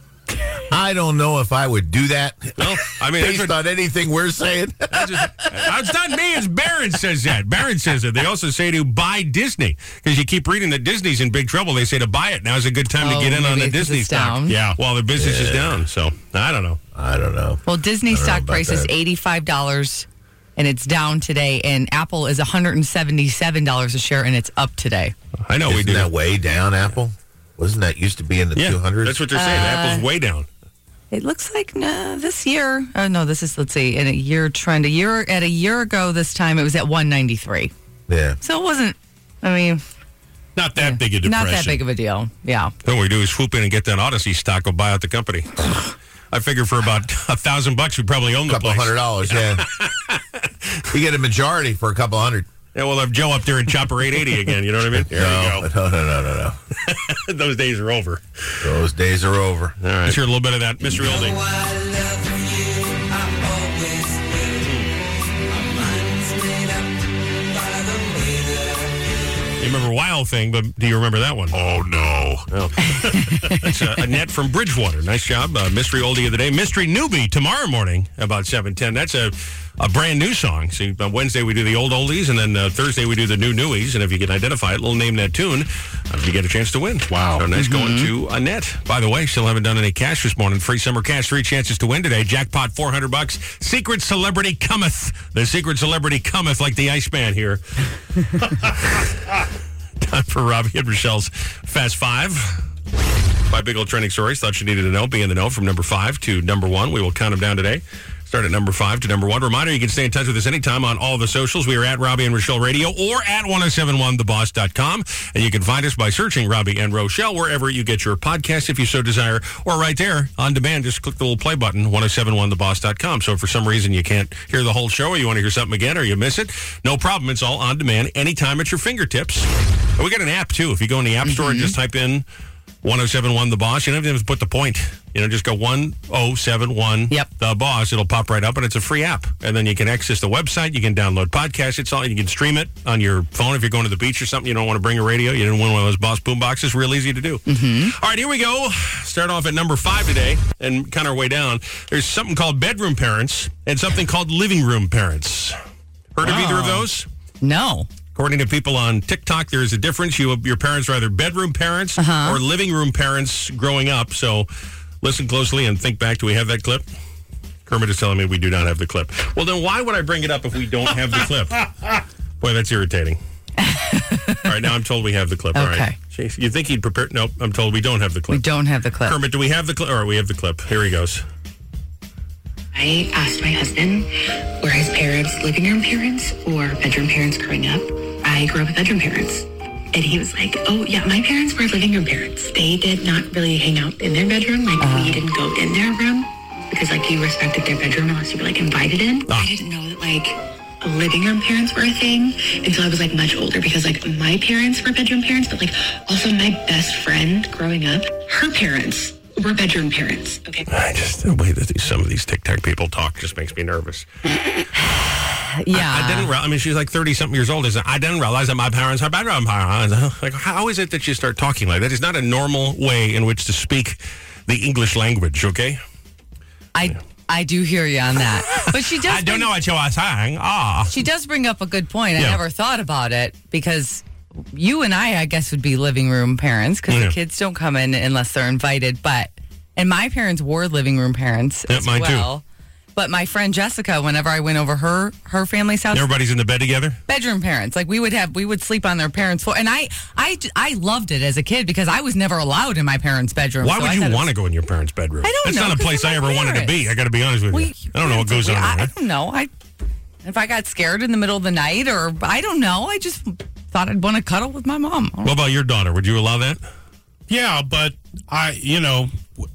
I don't know if I would do that Well, I mean, that's based what- on anything we're saying. I just- uh, it's not me. It's Barron says that. Barron says that. They also say to buy Disney because you keep reading that Disney's in big trouble. They say to buy it. Now's a good time Oh, to get in on maybe the 'cause Disney it's stock. down. Yeah, while the business is down. So I don't know. I don't know. Well, Disney know stock about price is that. eighty-five dollars, and it's down today. And Apple is one hundred and seventy-seven dollars a share, and it's up today. I know we Isn't do. that way down, Apple? Wasn't that used to be in the yeah, 200s? that's what they're Uh, saying. Apple's way down. It looks like no, this year. Oh no, this is let's see, in a year trend. A year at a year ago this time, it was at one ninety-three. yeah. So it wasn't. I mean, Not that big a depression. not that big of a deal. Yeah. Then what we do is swoop in and get that Odyssey stock or buy out the company. I figure for about a thousand bucks, we probably own the couple place. hundred dollars, yeah. you get a majority for a couple hundred. Yeah, we'll have Joe up there in Chopper 880 again. You know what I mean? There no, no, no, no, no, no. you go. Those days are over. Those days are over. All right. Sure, a little bit of that, Mr. Ildy. You remember Wild Thing, but do you remember that one? Oh, no. That's uh, Annette from Bridgewater. Nice job. Uh, Mystery Oldie of the Day. Mystery Newbie tomorrow morning about 710. That's a, a brand new song. See, on Wednesday we do the old oldies, and then uh, Thursday we do the new newies. And if you can identify it, we'll name that tune. Uh, you get a chance to win. Wow. So nice going to Annette. By the way, still haven't done any cash this morning. Free summer cash, three chances to win today. Jackpot 400 bucks. Secret celebrity cometh. The secret celebrity cometh like the Iceman here time for Robbie and Rochelle's Fast Five. Five big old trending stories. Thought you needed to know. Be in the know from number five to number one. We will count them down today. Start at number five to number one. Reminder, you can stay in touch with us anytime on all the socials. We are at Robbie and Rochelle Radio or at 1071theboss.com. And you can find us by searching Robbie and Rochelle wherever you get your podcast if you so desire, or right there on demand. Just click the little play button, 1071theboss.com. So if for some reason you can't hear the whole show or you want to hear something again or you miss it, no problem. It's all on demand anytime at your fingertips. And we got an app too. If you go in the app store and just type in 1071 the boss. You don't even have to put the point. You know, just go 1071 Yep. the boss. It'll pop right up and it's a free app. And then you can access the website. You can download podcasts. It's all you can stream it on your phone if you're going to the beach or something. You don't want to bring a radio. You didn't want one of those boss boom boxes. Real easy to do. All right, here we go. Start off at number five today and kind of our way down. There's something called bedroom parents and something called living room parents. Heard of either of those? No. According to people on TikTok, there is a difference. You, your parents are either bedroom parents Uh-huh. or living room parents growing up. So listen closely and think back. Do we have that clip? Kermit is telling me we do not have the clip. Well, then why would I bring it up if we don't have the clip? Boy, that's irritating. All right, now I'm told we have the clip. All right. Okay. Jeez, you think he'd prepare? Nope, I'm told we don't have the We clip. don't have the clip. Kermit, do we have the clip? All right, we have the clip. Here he goes. I asked my husband, were his parents living room parents or bedroom parents growing up? I grew up with bedroom parents. And he was like, oh, yeah, my parents were living room parents. They did not really hang out in their bedroom. Like, we didn't go in their room because, like, you respected their bedroom unless you were, like, invited in. I didn't know that, like, living room parents were a thing until I was, like, much older because, like, my parents were bedroom parents, but, like, also my best friend growing up, her parents were bedroom parents. Okay. I just the way that these, some of these TikTok people talk just makes me nervous. yeah. I didn't. Re- I mean, she's like thirty something years old. Isn't I didn't realize that my parents are bad vampires. Like, how is it that you start talking like that? It's not a normal way in which to speak the English language. Okay. I I do hear you on that, but she does. I don't bring- know what you are saying. Ah. She does bring up a good point. Yeah. I never thought about it because you and I, I guess, would be living room parents because Yeah. the kids don't come in unless they're invited. But and my parents were living room parents Yeah, as mine too. well. But my friend Jessica, whenever I went over her her family's house, Everybody's in the bed together. bedroom parents. Like we would have, we would sleep on their parents' floor. And I, I, I loved it as a kid because I was never allowed in my parents' bedroom. Why so I would you thought it want to was- go in your parents' bedroom? I don't That's know, not a 'cause place they're I my ever wanted to be. parents. I got to be honest with Well, you. I don't know what goes on. I, I there. don't know. I, if I got scared in the middle of the night, or I don't know, I just thought I'd want to cuddle with my mom. I don't What about your daughter? Would you allow that? Yeah, but I, you know,